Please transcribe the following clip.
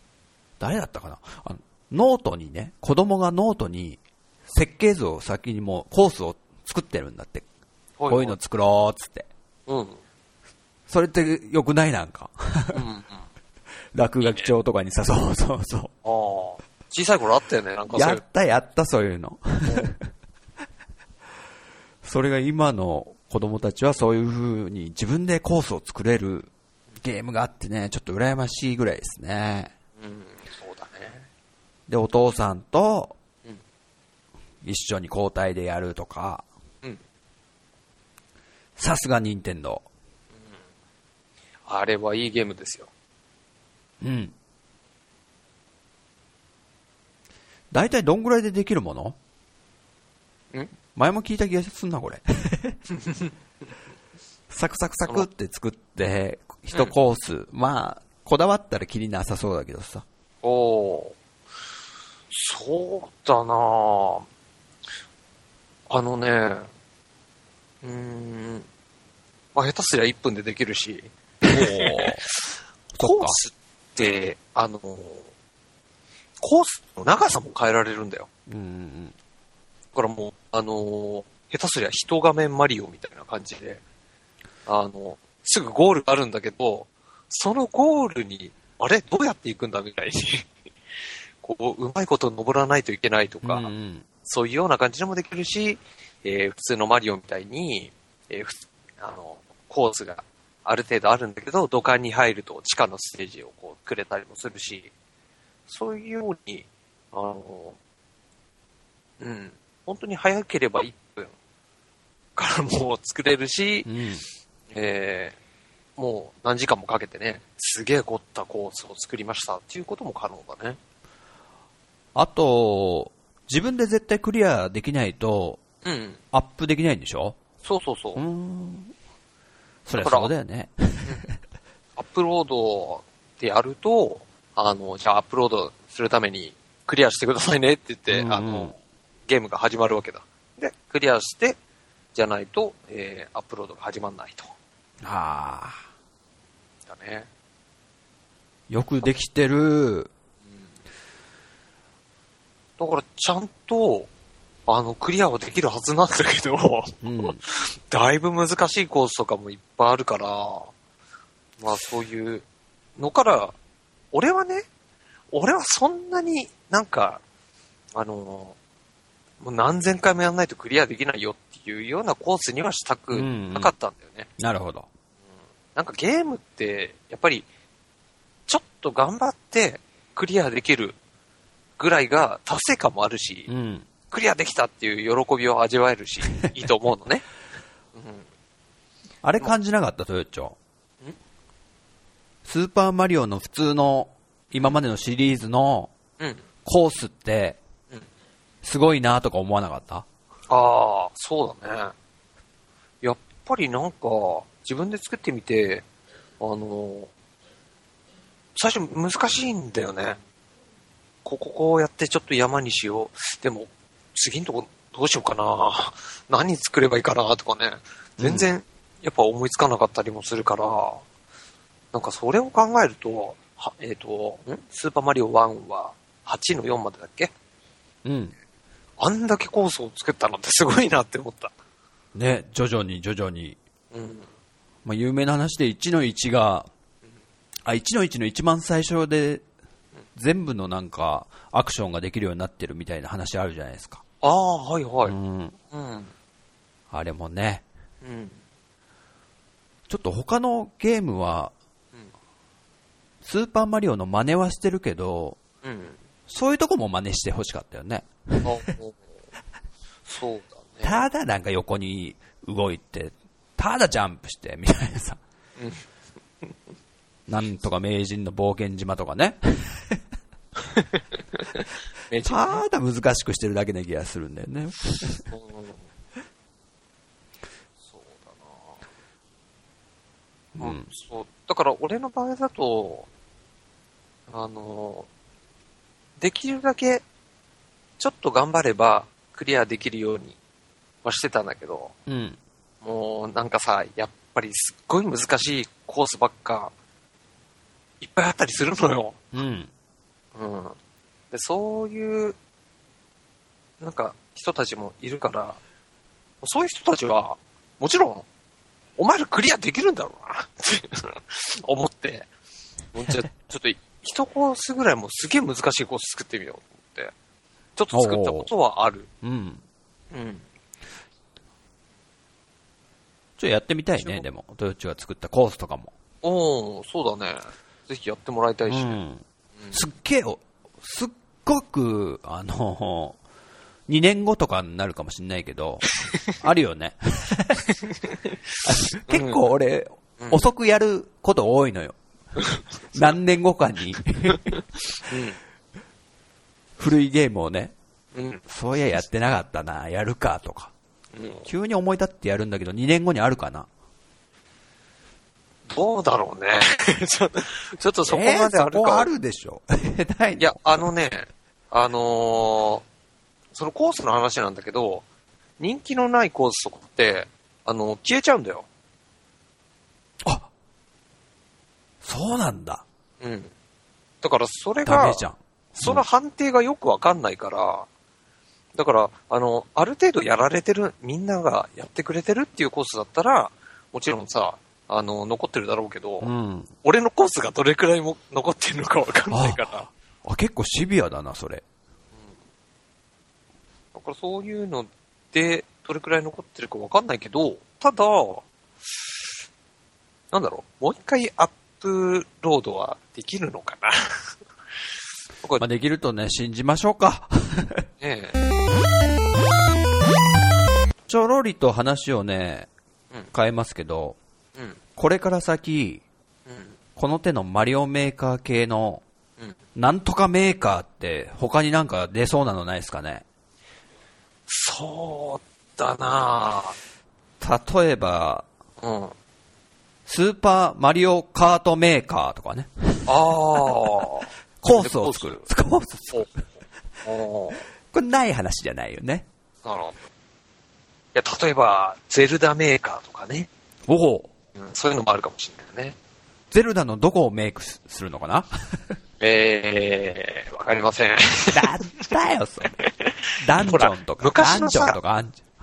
誰だったかなあのノートにね、子供がノートに設計図を先にもうコースを作ってるんだって。ほこういうの作ろうっつって。うん。うん。それって良くないなんか。 うん。あ落書き帳とかにさ、そうそうそあ。小さい頃あったよね、なんかう。そうやいうっ。たやった、そういうの。 それが今の子供たちはそういう風に自分でコースを作れるゲームがあってね、ちょっと羨ましいぐらいですね。うん、そうだね。で、お父さんとうん、一緒に交代でやるとか、うん。さすが任天堂。あれはいいゲームですよ。うん。大体どんぐらいでできるものん前も聞いた気がすんな、こ れ。サクサクサクって作って、一コース、まあ、こだわったらきりなさそうだけどさ。おおーそうだなぁあのね、うーん、まあ、下手すりゃ1分でできるし、おーそっコーか。スって、あの、コースの長さも変えられるんだよ。うんうんうん。だからもう、あの、下手すりゃ人画面マリオみたいな感じで、あの、すぐゴールがあるんだけど、そのゴールに、あれどうやって行くんだみたいに、 こう、うまいこと登らないといけないとか、うんうんそういうような感じでもできるし、えー普通のマリオみたいに、えーふつあの、コースがある程度あるんだけど、土管に入ると地下のステージをこうくれたりもするし、そういうように、あの、うん、本当に早ければ1分からもう作れるしう、ん。えーもう何時間もかけてね、すげえ凝ったコースを作りましたっていうことも可能だね。あと、自分で絶対クリアできないと、うん。アップできないんでしょそうそうそううー。ん。そりゃだからそうだよね。アップロードでやると、あの、じゃあアップロードするためにクリアしてくださいねって言って、うんうんあの、ゲームが始まるわけだ。で、クリアして、じゃないと、えーアップロードが始まんないと。ああ。だね。よくできてる。だから、ちゃんと、あの、クリアはできるはずなんだけど、うん。だいぶ難しいコースとかもいっぱいあるから、まあそういうのから、俺はね、俺はそんなになんか、あの、もう何千回もやらないとクリアできないよっていうようなコースにはしたくなかったんだよね。なるほど。なんかゲームって、やっぱり、ちょっと頑張ってクリアできるぐらいが達成感もあるし、うん。クリアできたっていう喜びを味わえるし、いいと思うのね。うんあれ感じなかった、トヨッチョ。スーパーマリオの普通の、今までのシリーズのうん。コースってうん、すごいなとか思わなかったああ、そうだね。やっぱりなんか、自分で作ってみて、あの、最初難しいんだよね。こここうやってちょっと山にしよう。でも、次のとこどうしようかな。何作ればいいかなとかね。全然、やっぱ思いつかなかったりもするから、なんかそれを考えると、はえっ、と、んスーパーマリオ1は8の4までだっけうん。あんだけコースを作ったのってすごいなって思った。ね、徐々に徐々に。うん。まあ、有名な話で1の1が、あ、1の1の一番最初で、全部のなんか、アクションができるようになってるみたいな話あるじゃないですか。ああ、はいはうい。ん。うん。あれもね、うん。ちょっと他のゲームはうん、スーパーマリオの真似はしてるけど、うん。そういうとこも真似してほしかったよね。あおそうだね。ただなんか横に動いて、ただジャンプして、みたいなさ。なんとか名人の冒険島とかね。めちゃただ難しくしてるだけな気がするんだよね。うんそうだな。うんそう。だから俺の場合だと、あの、できるだけ、ちょっと頑張ればクリアできるようにはしてたんだけど、うん。もうなんかさ、やっぱりすっごい難しいコースばっか、いっぱいあったりするのよ。うん。うん。で、そういう、なんか人たちもいるから、そういう人たちは、もちろん、お前らクリアできるんだろうな、って 思って、もうじゃあちょっと一コースぐらいもうすげえ難しいコース作ってみようと思って、ちょっと作ったことはある。うん。うん。ちょっとやってみたいね、でも。トヨッチが作ったコースとかも。おー、そうだね。ぜひやってもらいたいし。うんすっげえよ、すっごく、あの、2年後とかになるかもしんないけ ど、あるよね。結構俺、うん遅くやること多いのよ。何年後かに、 古いゲームをね、うん。うん。そういややってなかったな、やるかとか。うん急に思い立ってやるんだけど、2年後にあるかな。どうだろうね。 ちょちょっとそこまであるえーそこか。あるでしょ。 ないのいや、あのね、あのーそのコースの話なんだけど、人気のないコースとかって、あの、消えちゃうんだよ。あそうなんだ。うん。だから、それダメが、じゃん。その判定がよくわかんないから、だから、あの、ある程度やられてる、みんながやってくれてるっていうコースだったら、もちろんさ、あの、残ってるだろうけど、うん。俺のコースがどれくらいも残ってるのかわかんないから、だあ、結構シビアだな、それ。からそういうので、どれくらい残ってるかわかんないけど、ただ、なんだろう、もう一回アップロードはできるのかな。 こまあ、できるとね、信じましょうか。れね、 ちょろりと話をねうん、変えますけど、うん、これから先、うん、この手のマリオメーカー系の、うん。なんとかメーカーって、他になんか出そうなのないですかね。そうだな例えば、ぁ。うん。スーパーマリオカートメーカーとかね。ああ。コースを作る。コース作る。おーこれない話じゃないよね。なるほど。いや、例えば、ゼルダメーカーとかね。おおうん、そういうのもあるかもしれないよね。ゼルダのどこをメイクすするのか なえー、わかりません。なんだよ、それ。ダンジョンとほらか、ダ昔ンのジさョンとかあんじ